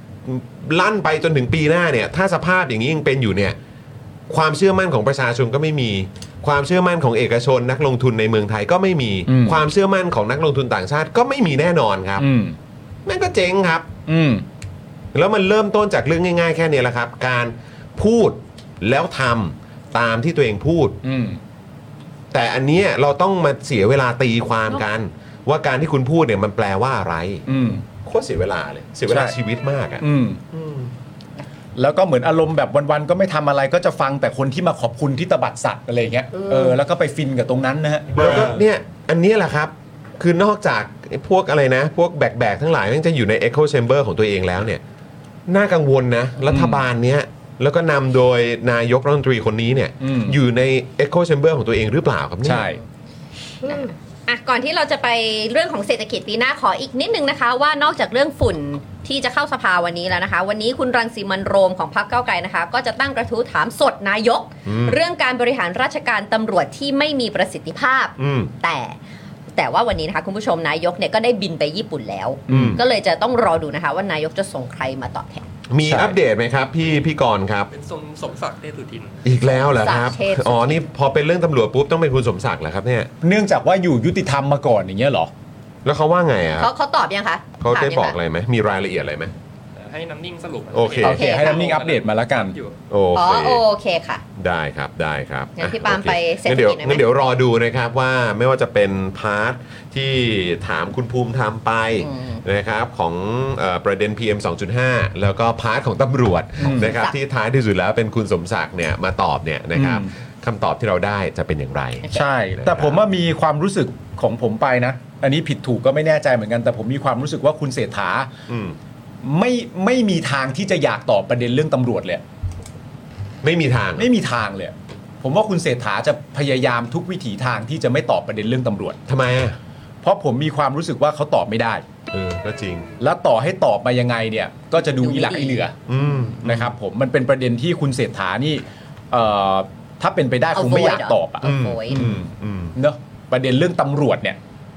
ลั่นไปจนถึงปีหน้าเนี่ย ถ้าสภาพอย่างนี้ยังเป็นอยู่เนี่ย ความเชื่อมั่นของประชาชนก็ไม่มี ความเชื่อมั่นของเอกชนนักลงทุนในเมืองไทยก็ไม่มี อืม ความเชื่อมั่นของนักลงทุนต่างชาติก็ไม่มีแน่นอนครับ อืม แม่งก็เจ๊งครับ อืม แล้วมันเริ่มต้นจากเรื่องง่ายๆ แค่เนี้แหละครับ การพูดแล้วทำตามที่ตัวเองพูด อืม แต่อันเนี้ยเราต้องมาเสียเวลาตีความกัน ว่าการที่คุณพูดเนี่ยมันแปลว่าอะไร อืม โคตรเสียเวลาเลยเสียเวลา ใช่ ชีวิตมากอะ่ะ อืม แล้วก็เหมือนอารมณ์แบบวันๆก็ไม่ทำอะไรก็จะฟังแต่คนที่มาขอบคุณที่ตบัดสัตว์อะไรอย่างเงี้ยเออแล้วก็ไปฟินกับตรงนั้นนะฮะ แล้วก็เนี่ยอันเนี้ยแหละครับ คือนอกจากไอ้พวกอะไรนะ พวกแบกๆทั้งหลายแมันจะอยู่ใน Echo Chamber ของตัวเองแล้วเนี่ยน่ากังวลนะรัฐบาลเนี้ยแล้วก็นำโดยนายกรัฐมนตรีคนนี้เนี่ย อืม อยู่ใน Echo Chamber ของตัวเองหรือเปล่าครับเนี่ย ใช่ อ่ะก่อนที่เราจะไปเรื่องของเศรษฐกิจปีหน้าขออีกนิดนึงนะคะ ว่านอกจากเรื่องฝุ่นที่จะเข้าสภาวันนี้แล้วนะคะ วันนี้คุณรังสีมันโรมของพรรคเก้าวไกลนะคะ ก็จะตั้งกระทู้ถามสดนายก อืม เรื่องการบริหารราชการตำรวจที่ไม่มีประสิทธิภาพ อืม แต่แต่ว่าวันนี้นะคะคุณผู้ชมนายกเนี่ยก็ได้บินไปญี่ปุ่นแล้ว อืม ก็เลยจะต้องรอดูนะคะ ว่านายกจะส่งใครมาตอบแทน มีอัปเดตไหมครับ พี่พี่กรณ์ครับ เป็นทรงสมศักดิ์เทพสุทิน อีกแล้วเหรอครับ สมศักดิ์เทพสุทิน อ๋อ นี่พอเป็นเรื่องตำรวจปุ๊บ ต้องเป็นคุณสมศักดิ์เหรอครับเนี่ย เนื่องจากว่าอยู่ยุติธรรมมาก่อนอย่างเงี้ยเหรอ แล้วเขาว่าไงอ่ะค เขา รับ เขาตอบยังคะ เขาได้ ถมยัง บอก คะ อะไรไหมมีรายละเอียดอะไรไหม ให้น้ำนิ่งสรุป โอเค โอเค ให้น้ำนิ่งอัปเดตมาแล้วกัน อยู่ โอ อ๋อ เค โอเคค่ะ ได้ครับได้ครับ งั้น อ่ะ พี่ปาล์ม โอเค ไปเศรษฐ งั้นเดี๋ยว กิจหน่อยไหม งั้นเดี๋ยวรอดูนะครับว่าไม่ว่าจะเป็นพาร์ทที่ถามคุณภูมิธรรมไป อืม นะครับของเออประเด็น PM 2.5 แล้วก็พาร์ทของตำรวจ อืม นะครับ สมศักดิ์ ที่ท้ายที่สุดแล้วเป็นคุณสมศักดิ์เนี่ยมาตอบเนี่ยนะครับ อืม คำตอบที่เราได้จะเป็นอย่างไร ใช่ นะครับ แต่ผมว่ามีความรู้สึกของผมไปนะ อันนี้ผิดถูกก็ไม่แน่ใจเหมือนกัน แต่ผมมีความรู้สึกว่าคุณเศรษฐา อืม ไม่ไม่มีทางที่จะอยากตอบประเด็นเรื่องตำรวจเลย ไม่มีทาง ไม่มีทางเลย ผมว่าคุณเศรษฐาจะพยายามทุกวิถีทางที่จะไม่ตอบประเด็นเรื่องตำรวจ ทำไมอ่ะ เพราะผมมีความรู้สึกว่าเขาตอบไม่ได้ เออก็จริง แล้วต่อให้ตอบมายังไงเนี่ย ก็จะดูอีหลักอีเหลือ อืม นะครับผมมันเป็นประเด็นที่คุณเศรษฐานี่เอ่อถ้าเป็นไปได้ เอา คงไม่อยาก void เหรอ ตอบอะ เาโพย อืมอืม เนอะประเด็นเรื่องตำรวจเนี่ย